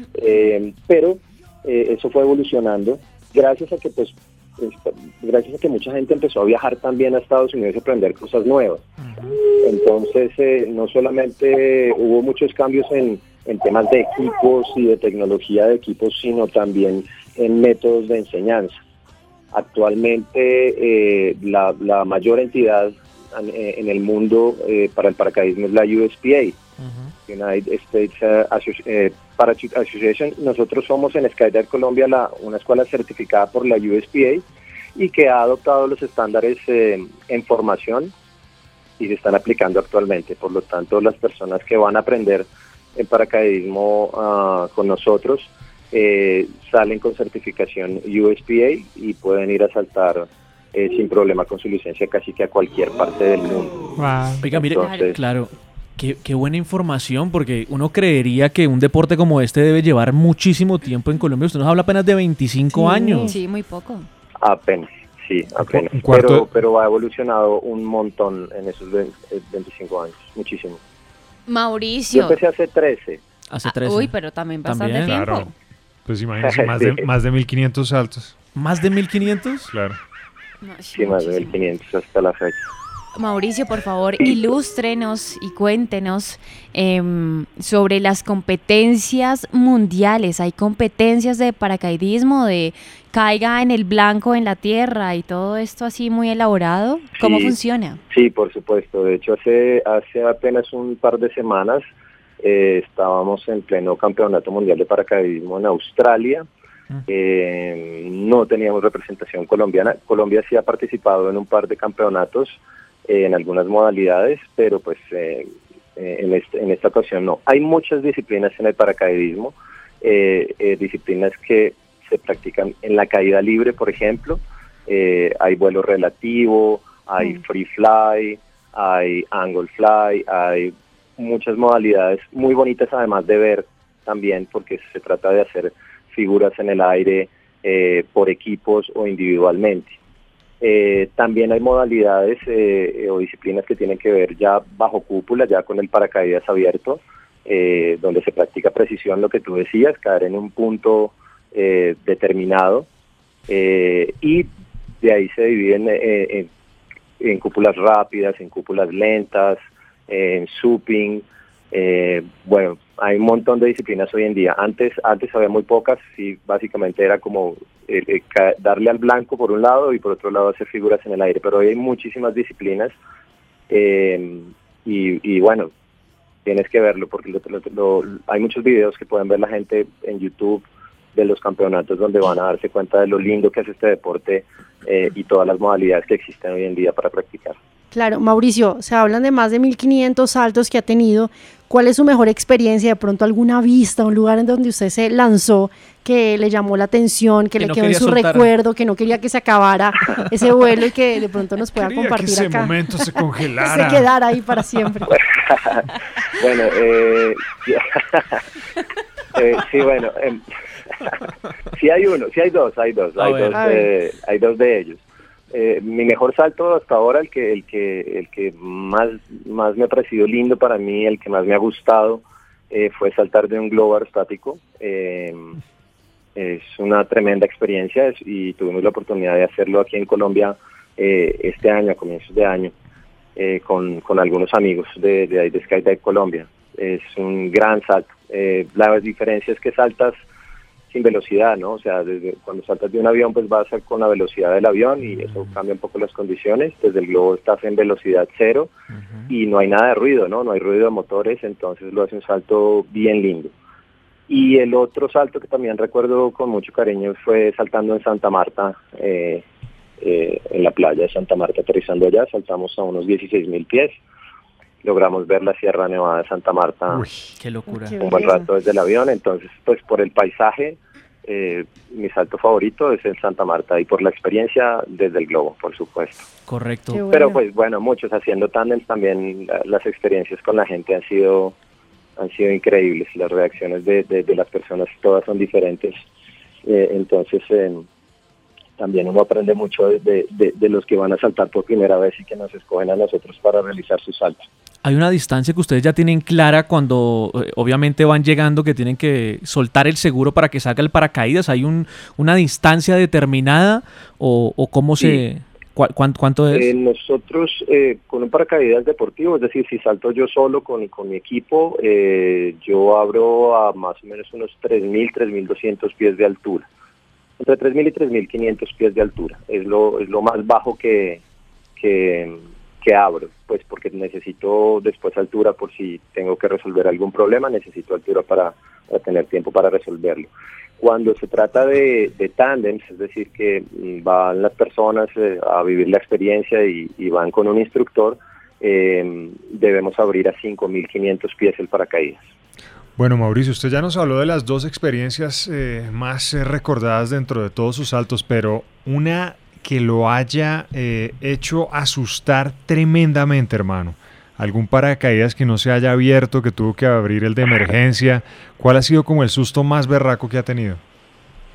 eh, pero eh, eso fue evolucionando gracias a que pues gracias a que mucha gente empezó a viajar también a Estados Unidos y aprender cosas nuevas. Entonces, eh, no solamente hubo muchos cambios en, en temas de equipos y de tecnología de equipos, sino también en métodos de enseñanza. Actualmente, eh, la, la mayor entidad en, el mundo eh, para el paracaidismo es la USPA, United States eh, Associ- eh, Parachute Association. Nosotros somos en Skydive Colombia la, una escuela certificada por la USPA y que ha adoptado los estándares eh, en formación y se están aplicando actualmente. Por lo tanto, las personas que van a aprender el paracaidismo ah, con nosotros eh, salen con certificación USPA y pueden ir a saltar eh, sin problema con su licencia casi que a cualquier parte del mundo. Oiga, mire, Entonces- claro, qué, qué buena información, porque uno creería que un deporte como este debe llevar muchísimo tiempo en Colombia. Usted nos habla apenas de 25 años. Sí, muy poco. Apenas, sí, apenas. pero, pero ha evolucionado un montón en esos 20 eh, 25 años, muchísimo. Yo Mauricio. empecé hace 13. Hace Ah, Uy, pero también bastante También, tiempo. claro. Pues imagínense, más de, Sí. más de 1500 saltos. ¿Más de 1500? Claro. Sí, más de 1500 hasta la fecha. Mauricio, por favor, ilústrenos y cuéntenos em, sobre las competencias mundiales. ¿Hay competencias de paracaidismo, de caiga en el blanco en la tierra y todo esto así muy elaborado? ¿Cómo Sí. funciona? Sí, por supuesto. De hecho, hace, hace apenas un par de semanas eh, estábamos en pleno campeonato mundial de paracaidismo en Australia. Eh, no teníamos representación colombiana. Colombia sí ha participado en un par de campeonatos eh, en algunas modalidades, pero pues eh, eh, en, este- en esta ocasión no. Hay muchas disciplinas en el paracaidismo, disciplinas que se practican en la caída libre, por ejemplo. Hay vuelo relativo, hay free fly, hay angle fly, hay muchas modalidades muy bonitas además de ver también porque se trata de hacer figuras en el aire eh, por equipos o individualmente. Eh, también hay modalidades eh, eh, o disciplinas que tienen que ver ya bajo cúpula, ya con el paracaídas abierto, eh, donde se practica precisión, lo que tú decías, caer en un punto determinado y de ahí se dividen en, en cúpulas rápidas, en cúpulas lentas, en suping, eh, bueno, hay un montón de disciplinas hoy en día. Antes, antes había muy pocas, y básicamente era como eh, eh, darle al blanco por un lado y por otro lado hacer figuras en el aire. Pero hoy hay muchísimas disciplinas eh, y, y bueno, tienes que verlo porque lo- hay muchos videos que pueden ver la gente en YouTube de los campeonatos donde van a darse cuenta de lo lindo que es este deporte eh, y todas las modalidades que existen hoy en día para practicar. Claro, Mauricio, se hablan de más de 1500 saltos que ha tenido. ¿Cuál es su mejor experiencia? De pronto alguna vista, un lugar en donde usted se lanzó que le llamó la atención, que, Que le no quedó en su soltar. recuerdo, que no quería que se acabara ese vuelo y que de pronto nos pueda Quería que compartir ese acá. momento se que congelara. se quedara ahí para siempre. bueno, eh, eh, sí, bueno, em, sí hay uno, sí hay dos, hay dos, hay ver. dos, eh, hay dos de ellos. Eh, mi mejor salto hasta ahora, el que, el que, el que más, más me ha parecido lindo para mí, el que más me ha gustado, eh, fue saltar de un globo aerostático. Eh, es una tremenda experiencia y tuvimos la oportunidad de hacerlo aquí en Colombia eh, este año, a comienzos de año, con, con algunos amigos de, de, de Skydive Colombia. Es un gran salto. La diferencia es que saltas sin velocidad, ¿no? O sea, desde cuando saltas de un avión, pues vas a- con la velocidad del avión y eso cambia un poco las condiciones. Desde el globo estás en velocidad cero y no hay nada de ruido, ¿no? No hay ruido de motores, entonces lo hace un salto bien lindo. Y el otro salto que también recuerdo con mucho cariño fue saltando en Santa Marta, eh, eh, en la playa de Santa Marta, aterrizando allá, saltamos a unos 16 mil pies. Logramos ver la Sierra Nevada de Santa Marta Qué locura. un buen rato desde el avión, entonces pues por el paisaje, eh, mi salto favorito es el Santa Marta y por la experiencia desde el globo, por supuesto. Correcto. Pero pues bueno, muchos haciendo tandems también la- las experiencias con la gente han sido han sido increíbles, las reacciones de, de- de las personas todas son diferentes, Eh, entonces eh, también uno aprende mucho de, de- de- de los que van a saltar por primera vez y que nos escogen a nosotros para realizar su salto. Hay una distancia que ustedes ya tienen clara cuando eh, obviamente van llegando que tienen que soltar el seguro para que salga el paracaídas. ¿Hay un, una distancia determinada o, o cómo se... cua- cuán- ¿Cuánto es? Eh, nosotros eh, con un paracaídas deportivo, es decir, si salto yo solo con, con mi equipo, eh, yo abro a más o menos unos 3.000, 3.200 pies de altura. Entre 3.000 y 3.500 pies de altura. Es lo, es lo más bajo que, que, que abro, pues porque necesito después altura por si tengo que resolver algún problema, necesito altura para, para tener tiempo para resolverlo. Cuando se trata de, de tándems, es decir, que mm, van las personas eh, a vivir la experiencia y, y van con un instructor, eh, debemos abrir a 5.500 pies el paracaídas. Bueno, Mauricio, usted ya nos habló de las dos experiencias eh, más eh, recordadas dentro de todos sus saltos, pero una que lo haya eh, hecho asustar tremendamente, hermano. ¿Algún paracaídas que no se haya abierto, que tuvo que abrir el de emergencia? ¿Cuál ha sido como el susto más berraco que ha tenido?